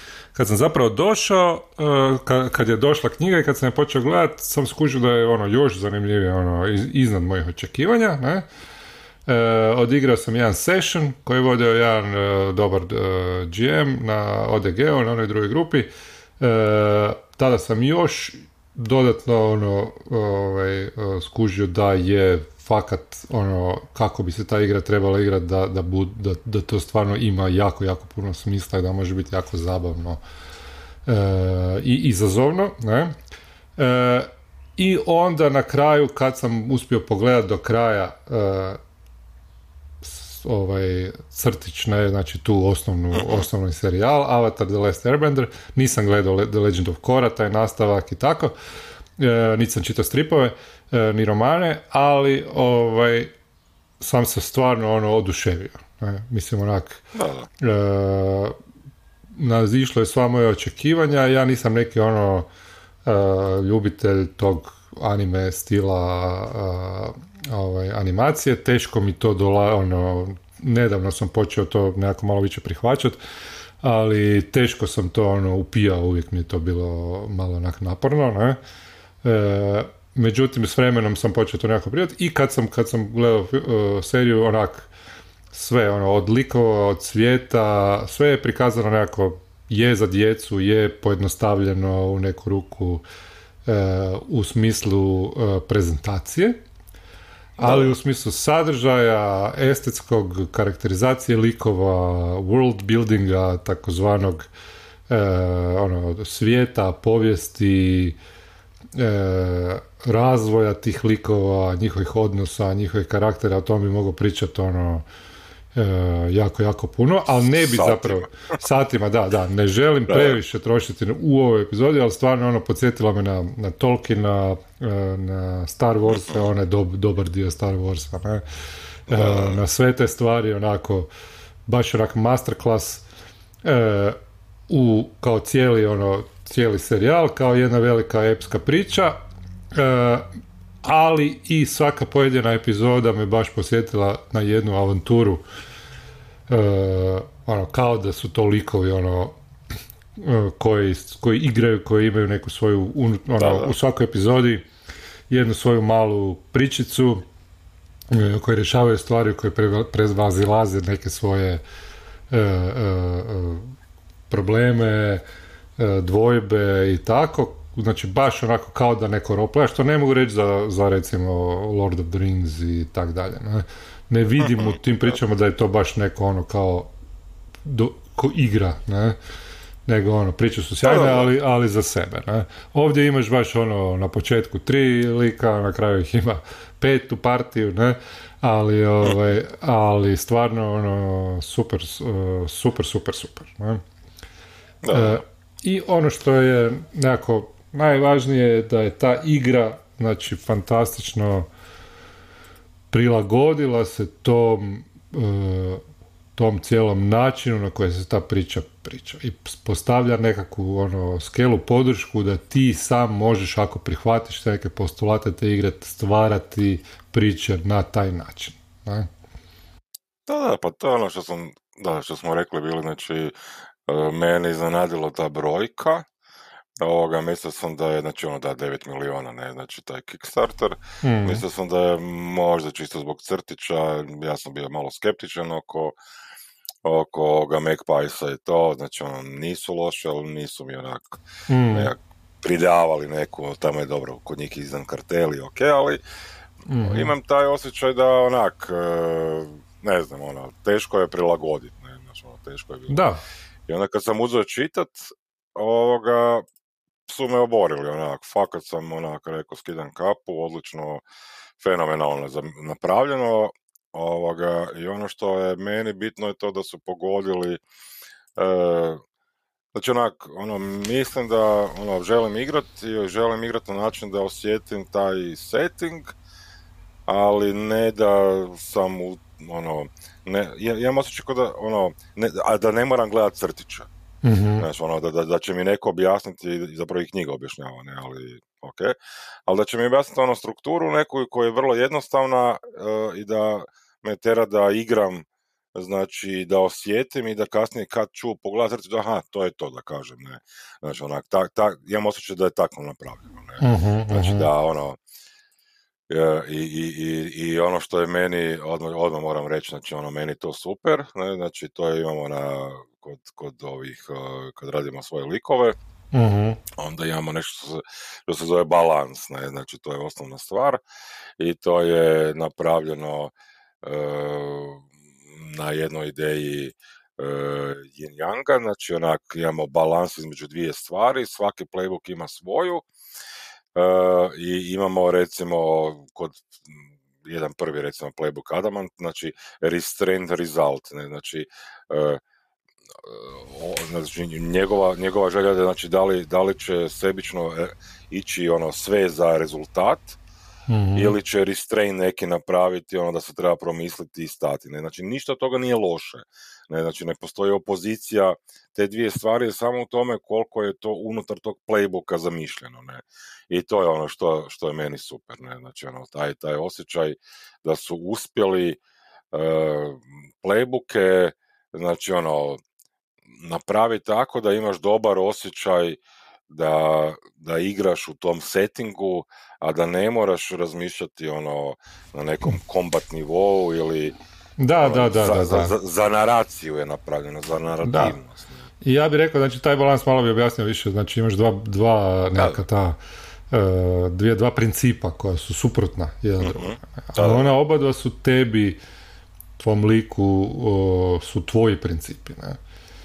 kad sam zapravo došao, ka- kad je došla knjiga i kad sam je počeo gledat, sam skužio da je ono još zanimljivije, ono, iz- iznad mojih očekivanja, ne? E, odigrao sam jedan session koji je vodio jedan e, dobar e, GM na ODG-u, na onoj drugoj grupi. Tada sam još dodatno ono, ovaj, skužio da je fakat ono, kako bi se ta igra trebala igrati da, da, bud, da, da to stvarno ima jako, jako puno smisla i da može biti jako zabavno e, i izazovno. Ne? E, I onda na kraju, kad sam uspio pogledati do kraja e, ovaj crtić, ne, znači tu osnovnu, osnovni serijal, Avatar The Last Airbender, nisam gledao Le- The Legend of Korra, taj nastavak i tako, e, niti sam čitao stripove, e, ni romane, ali ovaj, sam se stvarno ono oduševio. Ne, mislim onak, e, nazišlo je sva moje očekivanja, ja nisam neki ono e, ljubitelj tog anime stila e, ovaj, animacije, teško mi to dola, ono, nedavno sam počeo to nekako malo više prihvaćati, ali teško sam to ono upijao, uvijek mi je to bilo malo onak naporno, ne? E, međutim, s vremenom sam počeo to nekako prijati i kad sam, kad sam gledao e, seriju, onak, sve, ono, od likova, od svijeta, sve je prikazano nekako je za djecu, je pojednostavljeno u neku ruku e, u smislu e, prezentacije, ali u smislu sadržaja, estetskog, karakterizacije likova, world buildinga, takozvanog e, ono, svijeta, povijesti, e, razvoja tih likova, njihovih odnosa, njihovih karaktera, o tom bi mogao pričati ono e, jako, jako puno, ali ne bi Satima. zapravo satima, da, da, ne želim previše trošiti u ovoj epizodi, ali stvarno ono podsjetilo me na, na Tolkiena, e, na Star Wars, onaj dob- dobar dio Star Warsa, ne? E, na sve te stvari, onako, baš onak masterclass e, u, kao cijeli, ono, cijeli serijal, kao jedna velika epska priča, ali i svaka pojedina epizoda me baš posjetila na jednu avanturu e, ono, kao da su to likovi ono, e, koji, koji igraju, koji imaju neku svoju, ono, Da, da. u svakoj epizodi jednu svoju malu pričicu koji rješavaju stvari koje preva- prevazilaze neke svoje e, e, probleme, e, dvojbe i tako. Znači baš onako kao da neko roleplaya, što ne mogu reći za, za recimo Lord of the Rings i tak dalje. Ne? ne vidim u tim pričama da je to baš neko ono kao do, ko igra, ne? nego ono, priče su sjajne, ali, ali za sebe. Ne? Ovdje imaš baš ono, na početku tri lika, na kraju ih ima pet u partiju, ne? ali, ovaj, ali stvarno ono, super, super, super, super. Ne? E, I ono što je nekako najvažnije je da je ta igra znači fantastično prilagodila se tom e, tom cijelom načinu na koji se ta priča priča i postavlja nekakvu ono skelu podršku da ti sam možeš ako prihvatiš neke postulate te igre stvarati priče na taj način. Ne? Da, da, pa to je ono što sam, da, što smo rekli bili, znači e, meni iznenadilo ta brojka, ovoga, mislio sam da je, znači ono da 9 miliona, ne, znači taj Kickstarter, mm. mislio sam da je možda čisto zbog crtića, ja sam bio malo skeptičan oko oko ovoga Magpiesa i to, znači ono, nisu loše, ali nisu mi onak mm. nekak pridavali neku, tamo je dobro, kod njih izdan karteli, ok, ali mm. imam taj osjećaj da onak, e, ne znam, ono, teško je prilagoditi, ne, znači ono, teško je bilo. Da. I onda kad sam uzeo čitat, ovoga, su me oborili, onak, fakat sam, onak, rekao, skidam kapu, odlično, fenomenalno napravljeno, ovoga, i ono što je meni bitno je to da su pogodili, e, znači onak, ono, mislim da, ono, želim igrati i želim igrati na način da osjetim taj setting, ali ne da sam u, ono, ne, ja, imam osjećaj da, ono, ne, a da ne moram gledati crtića. Mm-hmm. Znači, ono, da, da, da, će mi neko objasniti, zapravo i knjiga objašnjava, ne, ali ok, ali da će mi objasniti ono strukturu neku koja je vrlo jednostavna uh, i da me tera da igram, znači da osjetim i da kasnije kad ću pogledati, da aha, to je to da kažem, ne. Znači, onak, ta, ta, imam osjećaj da je tako napravljeno, ne. Mm-hmm, znači da, ono, i, i, i, i ono što je meni, odmah, odmah moram reći, znači ono, meni to super, ne, znači to je imamo na, kod, kod ovih, e, kad radimo svoje likove, mm onda imamo nešto što se zove balans, ne, znači to je osnovna stvar i to je napravljeno na jednoj ideji yin yanga, znači onak imamo balans između dvije stvari, svaki playbook ima svoju i imamo recimo kod jedan prvi recimo playbook Adamant, znači restrained result, ne, znači znači njegova, njegova želja da znači da li, da li će sebično e, ići ono sve za rezultat mm ili će restrain neki napraviti ono da se treba promisliti i stati. Ne? Znači ništa toga nije loše. Ne? Znači ne postoji opozicija te dvije stvari je samo u tome koliko je to unutar tog playbooka zamišljeno. Ne? I to je ono što, što je meni super. Ne? Znači ono, taj, taj osjećaj da su uspjeli uh, playbooke znači ono napraviti tako da imaš dobar osjećaj da, da igraš u tom settingu, a da ne moraš razmišljati ono na nekom kombat nivou ili da, ono, da, da, za, da, za, za, naraciju je napravljeno, za narativnost. I ja bih rekao, znači taj balans malo bi objasnio više, znači imaš dva, dva neka ta e, dvije, dva principa koja su suprotna jedan mm drugom. Ali ona oba dva su tebi, tvom liku, su tvoji principi. Ne?